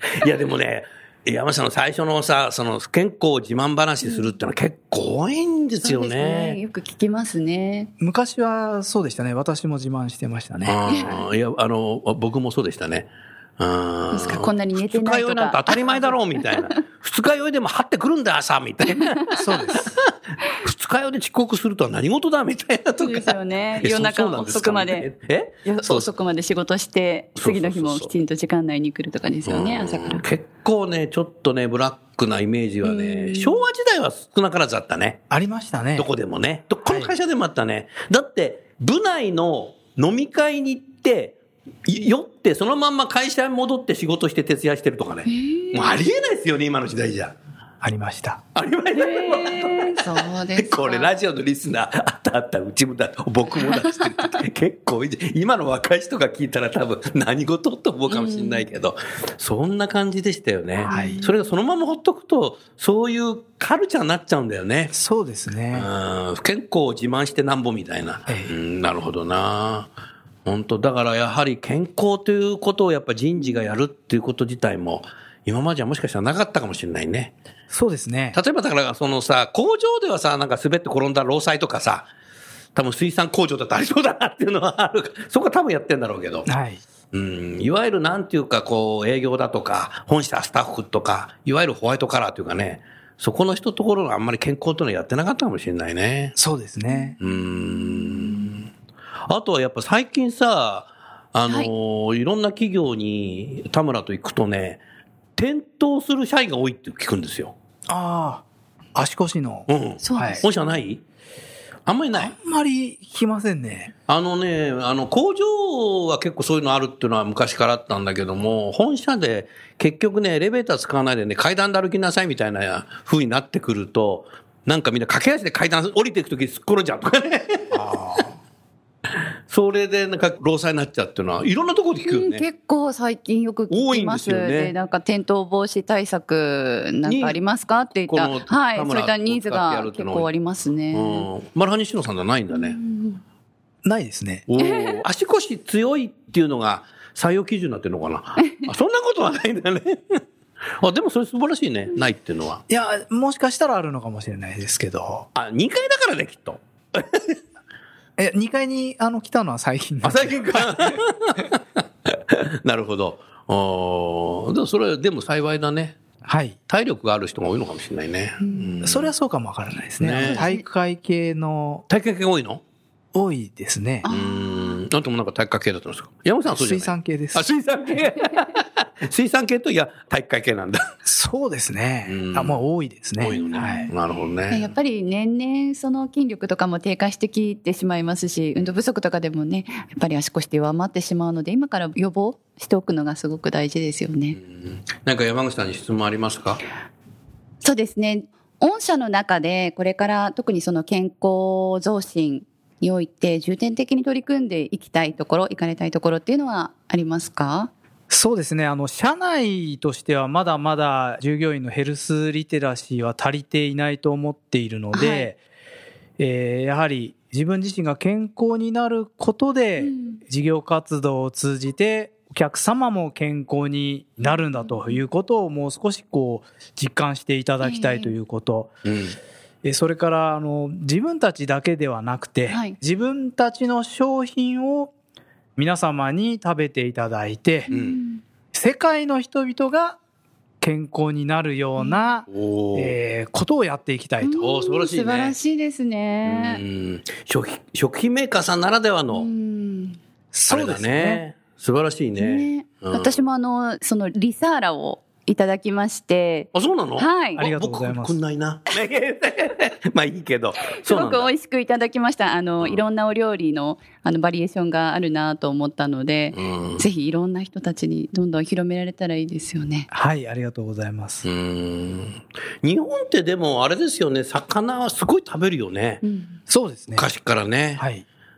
いやでもね山下の最初のさその不健康を自慢話するってのは結構多いんですそうよですね。ね。よく聞きますね。昔はそうでしたね。私も自慢してましたね。あーいやあの僕もそうでしたね。あですかーこんなに寝て二な日い酔といなんて当か。たり前だろうみたいな。二日酔いでも張ってくるんだ朝みたいな。そうです。二日酔いで遅刻するとは何事だみたいなとそうか。。ですよねえ夜中そうなんです遅かくまで。。え夜そう遅くまで仕事して、そうそうそうそう次の日もきちんと時間内に来るとかですよね、朝から。結構ね、ちょっとね、ブラックなイメージはうね、ん昭和時代は少なからずあったね。ありましたね。どこでもね。どこの会社でもあったね。だって、部内の飲み会に行って、い酔ってそのまんま会社に戻って仕事して徹夜してるとかね。もうありえないですよね、今の時代じゃ。ありました。ありえない。へー そうですか。 これラジオのリスナー、あったあった、うちもだ、僕もだっつ って、結構いい、今の若い人が聞いたら多分何事と思うかもしれないけど、そんな感じでしたよね。はいそれがそのままほっとくと、そういうカルチャーになっちゃうんだよね。そうですね。うん不健康を自慢してなんぼみたいな、ええうんなるほどな本当だからやはり健康ということをやっぱ人事がやるっていうこと自体も今まではもしかしたらなかったかもしれないねそうですね。例えばだからそのさ工場ではさなんか滑って転んだ労災とかさ多分水産工場だってありそうだなっていうのはあるからそこは多分やってんだろうけどはい。うん、いわゆるなんていうか、こう、営業だとか、本社スタッフとか、いわゆるホワイトカラーというかね、そこの人ところがあんまり健康というのはやってなかったかもしれないね。そうですね。うん。あとはやっぱ最近さ、あのーい、ろんな企業に田村と行くとね、転倒する社員が多いって聞くんですよ。ああ、足腰の。うん。そうです。本社ないあんまりないあんまり聞きませんね。あのね、あの、工場は結構そういうのあるっていうのは昔からあったんだけども、本社で結局ね、エレベーター使わないでね、階段で歩きなさいみたいな風になってくると、なんかみんな駆け足で階段降りていくときすっ転んじゃうとかね。 それでなんか労災になっちゃうっていうのは、いろんなところで聞くようんね。結構最近よく聞きます多いんですよねなんか転倒防止対策なんかありますかっていったにこのはい田村そういったニーズを使ってやがるってい結うの構ありますね。うん。丸羽西野さんじゃないんだね。ないですね。お ー足腰強いっていうのが採用基準になってるのか な。あそんなことはないんだね。 あ、でもそれ素晴らしいね。ないっていうのは。いや、もしかしたらあるのかもしれないですけど。あ、2階だからね、きっと。え、2階にあの来たのは最近な あ、んで最近か。 なるほど。おーでもそれ、でも幸いだね。はい。体力がある人が多いのかもしれないね。うんそれはそうかもわからないですね。ねあの体育会系の体育会系が多いの多いですね。うーん。なんともなんか体育会系だったんですか山本さんはそうじゃ水ない産系ですあ、。水産系水産系と、いや、体育会系なんだ。そうですねう。んあ、まあ多いですね。多いのね。はい。なるほどねやね。っぱり年々その筋力とかも低下してきてしまいますし運動不足とかでもねやっぱり足腰って弱まってしまうので今から予防しておくのがすごく大事ですよね。うんなんか山口さんに質問ありますかそうですね。御社の中でこれから特にその健康増進において重点的に取り組んでいきたいところ、行かれたいところっていうのはありますか？そうですね。あの、社内としてはまだまだ従業員のヘルスリテラシーは足りていないと思っているので、はいえーやはり自分自身が健康になることで、事業活動を通じてお客様も健康になるんだということをもう少しこう実感していただきたいということ、うん。えそれからあの自分たちだけではなくて、はい自分たちの商品を皆様に食べていただいて、うん世界の人々が健康になるような、おーえーことをやっていきたいと、おー素晴らしいね素晴らしいですうね。ん食品食品メーカーさんならではの、うんあそれうでだすね。ね。素晴らしいね。ねうん私もあのそのリサーラをいただきまして、あ、そうなのはいあ。りがとうございます僕くんないな。 まあいいけど。すそうなごんだく美味しくいただきました。あの、うんいろんなお料理のあのバリエーションがあるなと思ったので、うんぜひいろんな人たちにどんどん広められたらいいですよね。はい、ありがとうございます。うん日本ってでもあれですよね、魚はすごい食べるよね。うんそうですね。昔からね。はい。